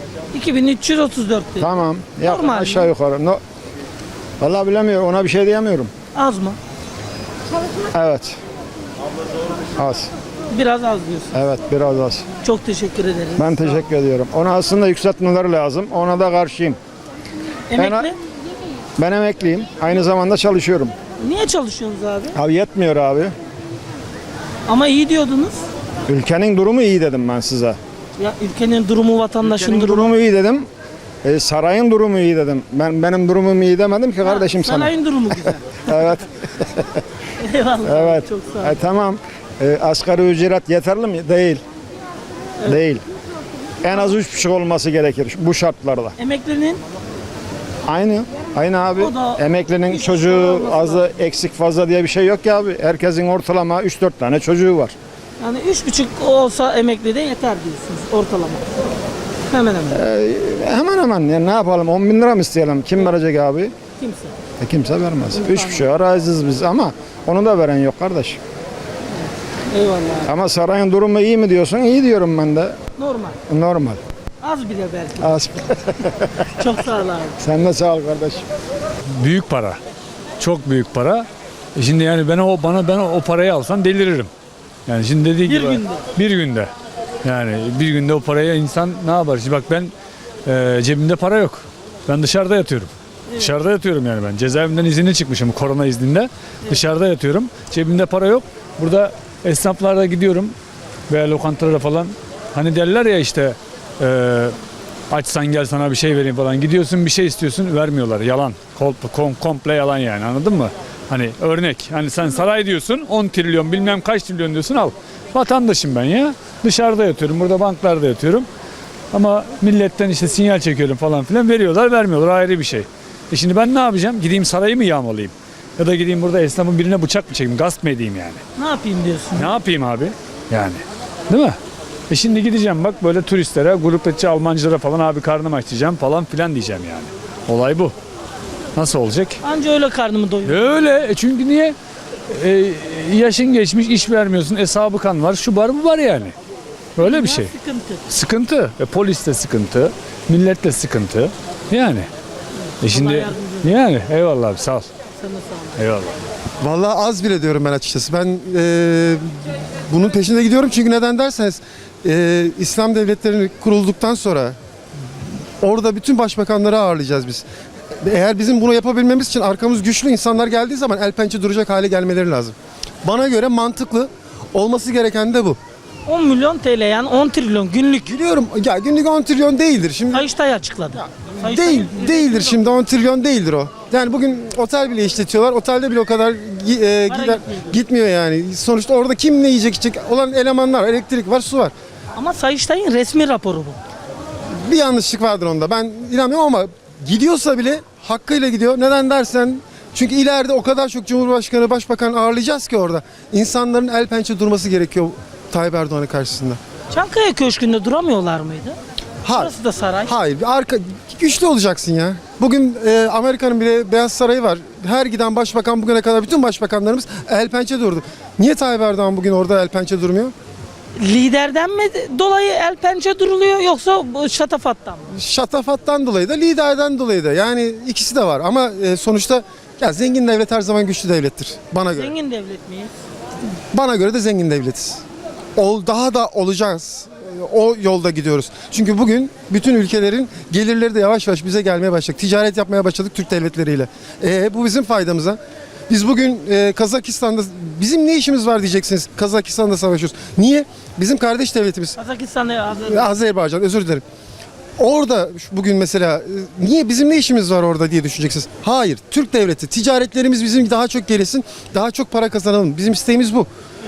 2334 lira. Tamam. Normal aşağı yukarı. No. Vallahi bilemiyorum. Ona bir şey diyemiyorum. Az mı? Evet. Az. Biraz az diyorsun. Evet biraz az. Çok teşekkür ederim. Ben teşekkür ediyorum. Ona aslında yükseltmeleri lazım. Ona da karşıyım. Emekli? Ben emekliyim. Aynı zamanda çalışıyorum. Niye çalışıyorsunuz abi? Abi yetmiyor abi. Ama iyi diyordunuz. Ülkenin durumu iyi dedim ben size. Ya ülkenin durumu, vatandaşın Ülkenin durumu. durumu iyi dedim. E, sarayın durumu iyi dedim. Ben benim durumum iyi demedim ki kardeşim sana. Sarayın durumu güzel. Evet, Eyvallah. evet. Çok sağ ol. E, tamam. E, asgari ücret yeterli mi? Değil. Değil. En az üç buçuk olması gerekir bu şartlarda. Emeklinin Aynı. Aynı abi. O da- Emeklinin çocuğu azı eksik fazla diye bir şey yok ya abi. Herkesin ortalama 3-4 tane çocuğu var. yani üç buçuk olsa emekli de yeter diyorsunuz ortalama. Hemen hemen. Hemen hemen yani ne yapalım 10 bin lira mı isteyelim? Kim verecek abi? Kimse. E, kimse vermez. Üç buçuk araziz biz ama onu da veren yok kardeş. Eyvallah. Ama sarayın durumu iyi mi diyorsun? İyi diyorum ben de. Normal. Normal. Az bile belki. Az. Çok sağ ol abi. Sen de sağ ol kardeş. Büyük para. Çok büyük para. E Şimdi yani ben o bana ben o parayı alsam deliririm. Yani şimdi dediği Bir gibi günde. bir günde. Yani bir günde o paraya insan ne yapar? Şimdi bak ben e, cebimde para yok. Ben dışarıda yatıyorum. Dışarıda yatıyorum yani ben. Cezaevinden izinli çıkmışım korona izninde. Dışarıda yatıyorum. Cebimde para yok. Burada esnaflarda gidiyorum veya lokantalara falan. Hani derler ya işte e, açsan gel sana bir şey vereyim falan. Gidiyorsun bir şey istiyorsun vermiyorlar. Yalan. Kol, kom, komple yalan yani anladın mı? Hani örnek. Hani sen saray diyorsun 10 trilyon bilmem kaç trilyon diyorsun al. Vatandaşım ben ya. Dışarıda yatıyorum. Burada banklarda yatıyorum. Ama milletten işte sinyal çekiyorum falan filan veriyorlar vermiyorlar ayrı bir şey. E şimdi ben ne yapacağım? Gideyim sarayı mı yağmalayayım? Ya da gideyim burada esnafın birine bıçak mı çekeyim? Gasp mı edeyim yani? Ne yapayım diyorsun? Ne yapayım abi? Yani. Değil mi? E şimdi gideceğim bak böyle turistlere, gurbetçi Almancılara falan abi karnım aç diyeceğim falan filan diyeceğim yani. Olay bu. Nasıl olacak? Anca öyle karnımı doyuruyor. Öyle. E çünkü niye? E, yaşın geçmiş, iş vermiyorsun, hesabı kan var, şu var bu var yani. Böyle bir şey. Sıkıntı. Sıkıntı. E, polis de sıkıntı, millet de sıkıntı. Yani. E şimdi yani eyvallah abi sağ ol. Sana sağ ol. Eyvallah. Vallahi az bile diyorum ben açıkçası. Ben e, bunun peşinde gidiyorum çünkü neden derseniz e, İslam devletleri kurulduktan sonra orada bütün başbakanları ağırlayacağız biz. Eğer bizim bunu yapabilmemiz için arkamız güçlü insanlar geldiği zaman el pençe duracak hale gelmeleri lazım. Bana göre mantıklı olması gereken de bu. 10 milyon TL yani 10 trilyon günlük. Biliyorum ya günlük 10 trilyon değildir. Şimdi Sayıştay açıkladı. Sayıştay Değil, değildir şimdi 10 trilyon değildir o. Yani bugün otel bile işletiyorlar. Otelde bile o kadar e, Para gider, gitmiyor. gitmiyor yani. Sonuçta orada kim ne yiyecek içecek olan elemanlar, elektrik var, su var. Ama Sayıştay'ın resmi raporu bu. Bir yanlışlık vardır onda. Ben inanmıyorum ama gidiyorsa bile hakkıyla gidiyor. Neden dersen çünkü ileride o kadar çok Cumhurbaşkanı, Başbakan ağırlayacağız ki orada. İnsanların el pençe durması gerekiyor Tayyip Erdoğan'ın karşısında. Çankaya Köşkü'nde duramıyorlar mıydı? Ha, Burası da saray. Hayır, arka güçlü olacaksın ya. Bugün e, Amerika'nın bile Beyaz Sarayı var. Her giden başbakan bugüne kadar bütün başbakanlarımız el pençe durdu. Niye Tayyip Erdoğan bugün orada el pençe durmuyor? Liderden mi dolayı el pençe duruluyor yoksa şatafattan mı? Şatafattan dolayı da liderden dolayı da yani ikisi de var ama e, sonuçta ya zengin devlet her zaman güçlü devlettir bana göre. Zengin devlet miyiz? Bana göre de zengin devletiz. Ol, daha da olacağız. E, O yolda gidiyoruz. Çünkü bugün bütün ülkelerin gelirleri de yavaş yavaş bize gelmeye başladı. Ticaret yapmaya başladık Türk devletleriyle. E, bu bizim faydamıza. Biz bugün e, Kazakistan'da bizim ne işimiz var diyeceksiniz. Kazakistan'da savaşıyoruz. Niye? Bizim kardeş devletimiz. Kazakistan'da Azerbaycan. Azerbaycan özür dilerim. Orada bugün mesela e, niye bizim ne işimiz var orada diye düşüneceksiniz. Hayır. Türk devleti ticaretlerimiz bizim daha çok gelişsin. Daha çok para kazanalım. Bizim isteğimiz bu.